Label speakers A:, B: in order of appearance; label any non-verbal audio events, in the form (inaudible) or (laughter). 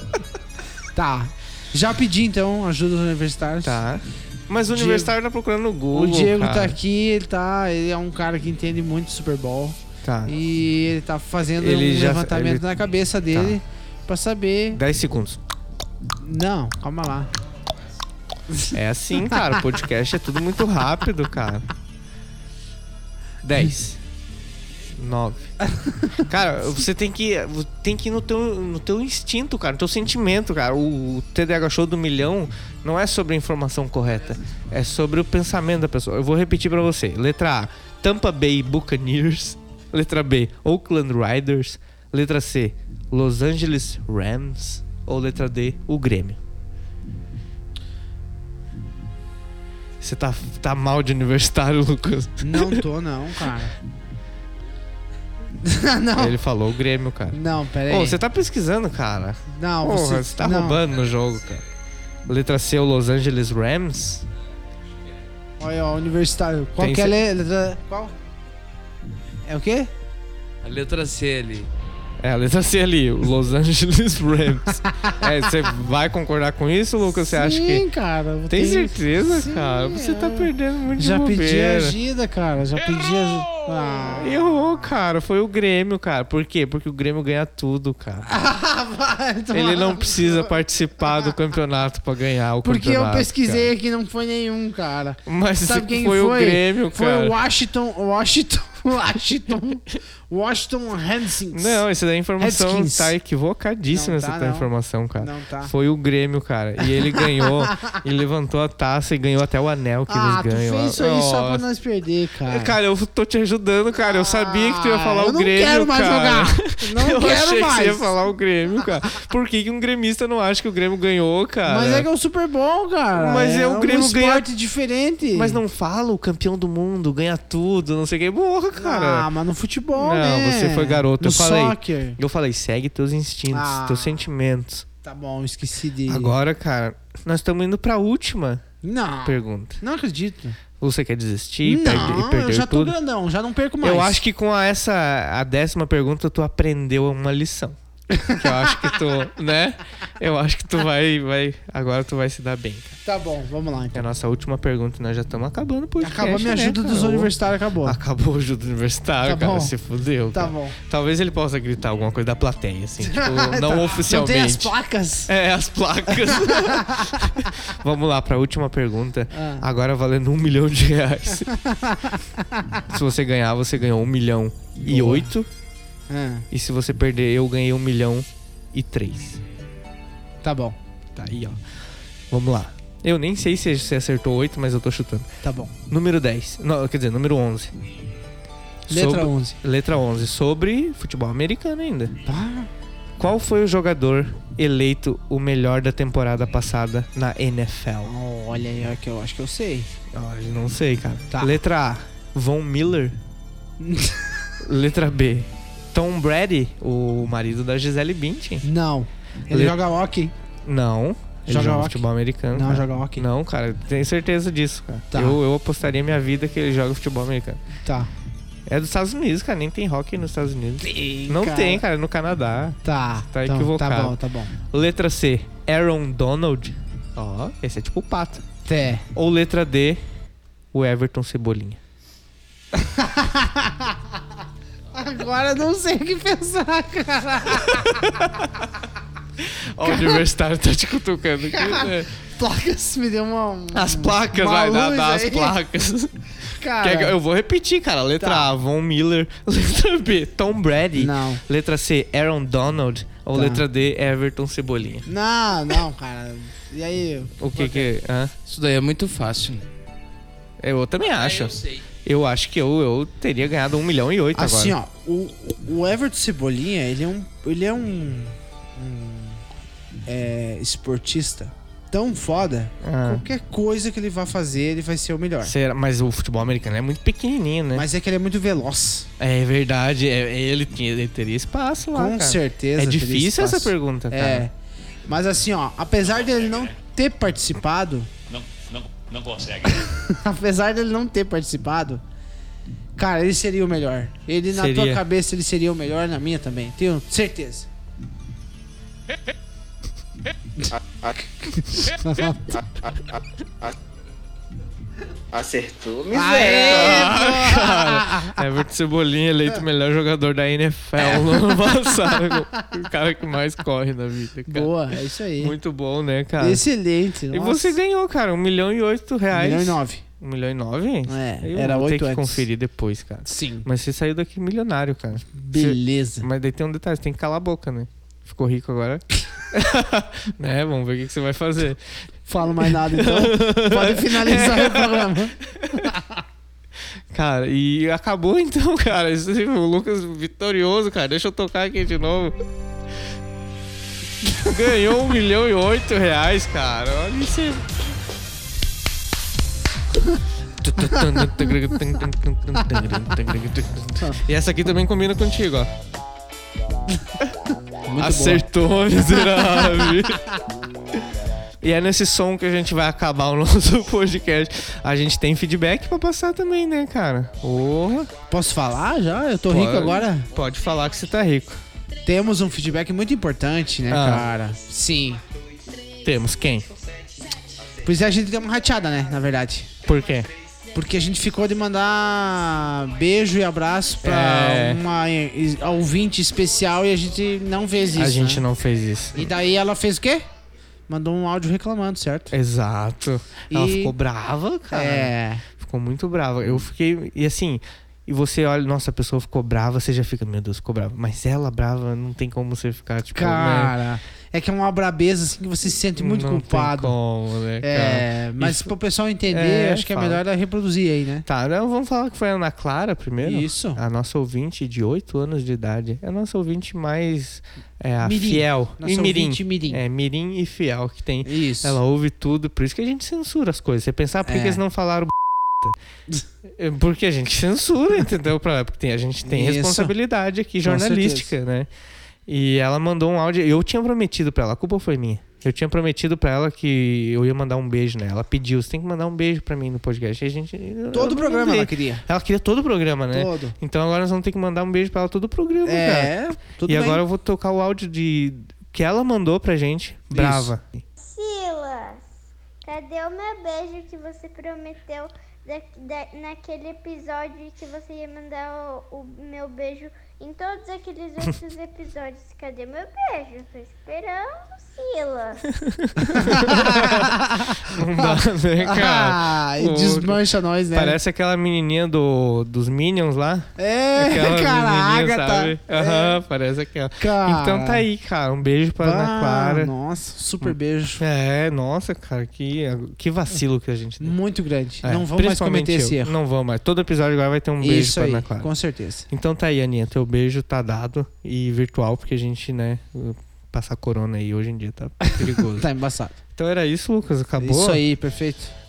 A: Tá. Já pedi então ajuda dos universitários.
B: Tá. Mas o
A: Diego-
B: universitário tá procurando no Google.
A: O Diego
B: cara.
A: tá aqui, ele tá. Ele é um cara que entende muito de Super Bowl.
B: Tá.
A: E ele tá fazendo
B: Ele
A: um
B: já-
A: levantamento
B: ele- tá.
A: na cabeça dele pra saber.
B: 10 segundos.
A: Não, calma lá.
B: É assim, cara. O podcast é tudo muito rápido, cara. 10. 9. Cara, você tem que, tem que ir no teu, no teu instinto, cara, no teu sentimento, cara. O TDAH Show do Milhão não é sobre a informação correta, é sobre o pensamento da pessoa. Eu vou repetir pra você. Letra A, Tampa Bay Buccaneers. Letra B, Oakland Riders. Letra C, Los Angeles Rams. Ou letra D, o Grêmio. Você tá, tá mal de universitário, (laughs) Lucas.
A: Não tô, não, cara. (laughs) Ah, não,
B: Ele falou o Grêmio, cara.
A: não, pera aí.
B: Ô, você tá pesquisando, cara.
A: Não,
B: Porra,
A: você,
B: você tá
A: não.
B: roubando no jogo, cara. Letra C, o Los Angeles Rams.
A: Olha, ó, universitário. Qual
B: Tem
A: que é a
B: ce-
A: letra? Qual? É o quê?
C: A letra C ali.
B: É, a letra C ali, o Los (laughs) Angeles Rams. é, você vai concordar com isso, Lucas? Você acha que.
A: Sim, cara. eu
B: Tem
A: tenho-
B: certeza,
A: Sim,
B: cara? Você tá
A: eu-
B: perdendo muito
A: Já
B: de
A: pedi
B: bobeira.
A: ajuda, cara. Já pedi ajuda.
B: Errou, cara. Foi o Grêmio, cara. Por quê? Porque o Grêmio ganha tudo, cara.
A: Ah, (laughs) vai tomar
B: Ele não
A: no cu.
B: precisa participar do campeonato pra ganhar o
A: Porque é um
B: campeonato.
A: eu pesquisei aqui, não foi nenhum, cara.
B: cara. Mas
A: Sabe quem
B: foi,
A: foi?
B: o Grêmio,
A: Foi
B: cara.
A: o Washington, Washington, (laughs) Washington, Washington Hansons.
B: Não, essa daí a informação
A: Redskins.
B: tá equivocadíssima,
A: Não tá,
B: essa tua
A: não.
B: informação, cara.
A: Não tá.
B: Foi o Grêmio, cara. E
A: (laughs)
B: ele ganhou, e levantou a taça e ganhou até o anel que
A: ah,
B: eles ganham.
A: tu fez isso aí só pra
B: Nossa.
A: nós perder, cara.
B: Cara, eu tô te ajudando, cara. Eu sabia que tu ia falar
A: Ah,
B: o
A: eu não
B: Grêmio,
A: quero mais
B: cara. (laughs)
A: jogar. Não
B: eu
A: quero
B: achei que
A: mais.
B: você ia falar o Grêmio, cara. Por que, que um gremista não acha que o Grêmio ganhou, cara?
A: Mas é que é o Super Bowl, cara.
B: Mas é o
A: um
B: Grêmio
A: esporte diferente.
B: Mas não fala o campeão do mundo, ganha tudo, não sei o que. Porra, cara.
A: Ah, mas no futebol,
B: Não,
A: né?
B: você foi garoto,
A: No
B: eu falei.
A: soccer.
B: Eu falei, segue teus instintos,
A: Ah.
B: teus sentimentos.
A: Tá bom, esqueci de...
B: Agora, cara, nós estamos indo pra última
A: Não,
B: pergunta.
A: não acredito.
B: Você quer desistir
A: não,
B: perder, perder
A: eu já tô
B: tudo?
A: grandão, já não perco mais.
B: Eu acho que com a- essa a décima pergunta tu aprendeu uma lição. Que eu acho que tu, (laughs) né? Eu acho que tu vai, vai, agora tu vai se dar bem. cara.
A: Tá bom, vamos lá,
B: É a
A: então.
B: nossa última pergunta, nós já estamos acabando por
A: Acabou a minha ajuda dos universitários, acabou.
B: Acabou a ajuda universitária,
A: Tá
B: cara,
A: bom.
B: se fudeu.
A: Tá
B: cara.
A: bom.
B: Talvez ele possa gritar alguma coisa da
A: (laughs)
B: plateia, assim, tipo, não
A: Tá. Não tem as
B: oficialmente.
A: placas?
B: (laughs) É,
A: (laughs)
B: as placas. Vamos lá pra última pergunta.
A: Ah.
B: Agora valendo um milhão de
A: (laughs)
B: reais. se você ganhar, você ganhou um milhão e
A: Boa.
B: oito.
A: Ah,
B: E se você perder, eu ganhei um milhão e três.
A: tá bom,
B: Tá aí, ó. Vamos lá. Eu nem sei se você acertou oito, mas eu tô chutando.
A: tá bom.
B: Número 10. Não, quer dizer, número 11.
A: Letra
B: Sobre-
A: 11.
B: Letra 11. Sobre futebol americano ainda.
A: Pá.
B: Qual foi o jogador eleito o melhor da temporada passada na NFL?
A: Olha aí, ó, que eu acho que eu sei.
B: Olha, não sei, cara.
A: Tá.
B: Letra A,
A: (laughs)
B: Von Miller. Letra B, Tom Brady, o marido da Gisele Bündchen.
A: Não. Ele
B: Le-
A: joga hockey.
B: Não. Ele
A: Joga
B: joga,
A: hockey?
B: futebol americano.
A: Não,
B: cara.
A: joga hockey.
B: Não, cara, tenho certeza disso, cara.
A: Tá.
B: Eu, eu apostaria minha vida que ele joga futebol americano.
A: Tá.
B: É dos Estados Unidos, cara. Nem tem hockey nos Estados Unidos.
A: Tem,
B: não
A: cara.
B: tem, cara, no Canadá.
A: Tá.
B: Tá
A: então, Tá
B: equivocado.
A: bom, tá bom.
B: Letra C, Aaron Donald. Ó, esse é tipo o pato.
A: Té.
B: Ou letra D, o Everton Cebolinha.
A: Agora eu não sei o que pensar, cara.
B: Ó, o universitário tá te
A: (laughs)
B: cutucando aqui, né?
A: Placas me deu uma. um-
B: As placas,
A: Uma
B: vai, dá,
A: luz
B: dá as
A: aí. (laughs)
B: placas.
A: Cara.
B: Quer que- eu vou repetir, cara. Letra
A: Tá.
B: A, Von Miller. (laughs) Letra B, Tom Brady.
A: Não.
B: Letra C, Aaron Donald. Ou
A: Tá.
B: letra D, Everton Cebolinha.
A: Não, não, cara. E aí?
B: O que que... hã?
C: Isso daí é muito fácil, né?
B: Ah, Eu também acho. eu,
C: sei.
B: acho que eu, eu teria ganhado 1 milhão e 8
A: Assim,
B: Tá agora.
A: ó, o, o Everton Cebolinha, ele é um. Ele é um. um, é, esportista tão foda.
B: Ah.
A: Qualquer coisa que ele vá fazer, ele vai ser o melhor.
B: Será- Mas o futebol americano é muito pequenininho, né?
A: Mas é que ele é muito veloz.
B: É verdade. é- ele, tinha- ele teria espaço lá,
A: com
B: cara.
A: certeza.
B: É
A: teria
B: difícil
A: espaço.
B: essa pergunta, cara.
A: É. Mas assim, ó, apesar dele não ter participado, (laughs)
D: Não, não, não consegue.
A: apesar dele não ter participado, cara, ele seria o melhor. Ele na tua
B: Seria.
A: cabeça ele seria o melhor, na minha também. Tenho certeza.
E: Acertou,
B: (laughs) Everton Cebolinha
A: É.
B: eleito o melhor jogador da NFL no ano (laughs) passado. O cara que mais corre na vida, cara.
A: Boa, é isso aí.
B: Muito bom, né, cara?
A: Excelente.
B: E você ganhou, cara, um milhão e oito reais.
A: Milhão e nove.
B: Um milhão e nove?
A: É,
B: Eu
A: era
B: vou ter
A: oito
B: que
A: antes.
B: conferir depois, cara.
A: Sim.
B: Mas você saiu daqui milionário, cara.
A: É. Beleza.
B: Mas daí tem um detalhe, você tem que calar a boca, né? Ficou rico
A: (laughs)
B: agora. (laughs) né? Vamos ver o que que você vai fazer.
A: Falo mais nada
B: (laughs)
A: então. Pode finalizar o programa.
B: Cara, e acabou (laughs) então, cara. Isso aí, O Lucas vitorioso, cara. Deixa eu tocar aqui de novo. Ganhou um milhão e oito reais, cara. Olha isso. aí. E essa aqui também combina contigo, ó.
C: Muito
B: Acertou, (laughs) miserável. E é nesse som que a gente vai acabar o (laughs) nosso podcast. A gente tem feedback pra passar também, né, cara? Porra.
A: Posso falar já? Eu tô rico agora?
B: Pode falar que você tá rico.
A: Temos um feedback muito importante, né,
B: Ah.
A: cara? Sim.
B: Temos quem?
A: Pois é, a gente deu uma rateada, né, na verdade.
B: Por quê?
A: Porque a gente ficou de mandar beijo e abraço pra
B: É.
A: uma e- ouvinte especial e a gente não fez isso.
B: a gente
A: né?
B: não fez isso.
A: E daí ela fez o quê? Mandou um áudio reclamando, certo?
B: Exato. Ela
A: E-
B: ficou brava, cara.
A: É.
B: Ficou muito brava. Eu fiquei. E assim, e você olha, nossa, a pessoa ficou brava, você já fica, meu Deus, ficou brava. Mas ela brava, não tem como você ficar, tipo, né?
A: Cara, é que é uma brabeza assim que você se sente muito
B: Não tem
A: culpado.
B: como, né, cara?
A: É, mas
B: Isso-
A: pro pessoal entender,
B: É,
A: acho que
B: fala.
A: é melhor ela reproduzir aí, né?
B: Tá, não, vamos falar que foi a Ana Clara primeiro.
A: Isso.
B: A nossa ouvinte de 8 anos de idade. É a nossa ouvinte mais é, a
A: Mirim.
B: fiel.
A: Nossa
B: e mirim.
A: ouvinte mirim.
B: É, mirim e fiel que tem.
A: Isso.
B: Ela ouve tudo, por isso que a gente censura as coisas. Você pensar, ah, por que,
A: É.
B: que eles não falaram b****? É Porque a gente censura, entendeu? Pra- Porque tem- a gente tem
A: Isso.
B: responsabilidade aqui
A: Com
B: jornalística, né? E ela mandou um áudio. Eu tinha prometido pra ela, a culpa foi minha. Eu tinha prometido pra ela que eu ia mandar um beijo, né? Ela pediu, você tem que mandar um beijo pra mim no podcast. E a gente. eu- eu
A: Todo o programa
B: mandei.
A: ela queria.
B: Ela queria todo o programa, né?
A: Todo.
B: Então agora nós vamos ter que mandar um beijo pra ela todo o programa, cara.
A: É, tudo
B: e
A: bem.
B: agora eu vou tocar o áudio de que ela mandou pra gente, brava.
F: Silas, cadê o meu beijo que você prometeu da- da- naquele episódio que você ia mandar o, o meu beijo em todos aqueles outros episódios? Cadê meu beijo? Tô esperando, Silas.
A: (laughs)
B: Não (laughs) dá, né, cara?
A: Ah, e
B: Pô,
A: desmancha nós, né?
B: Parece aquela menininha do, dos Minions lá.
A: É, (laughs)
B: Aquela
A: cara, a
B: menininha,
A: Agatha.
B: sabe? Aham, parece aquela.
A: Cara.
B: Então tá aí, cara. Um beijo pra Ana
A: Ah,
B: Clara. Hum.
A: Nossa, super beijo.
B: É, nossa, cara, que, que vacilo que a gente deu.
A: Muito grande.
B: É,
A: não vamos mais
B: principalmente
A: cometer
B: eu.
A: esse erro.
B: Não vamos mais. Todo episódio agora vai ter um beijo
A: Isso
B: pra
A: aí,
B: Ana Clara.
A: com certeza.
B: Então tá aí, Aninha. Teu beijo tá dado e virtual, porque a gente, né, passar corona aí hoje em dia tá perigoso.
A: (laughs) Tá embaçado.
B: Então era isso, Lucas. Acabou?
A: Isso aí, perfeito.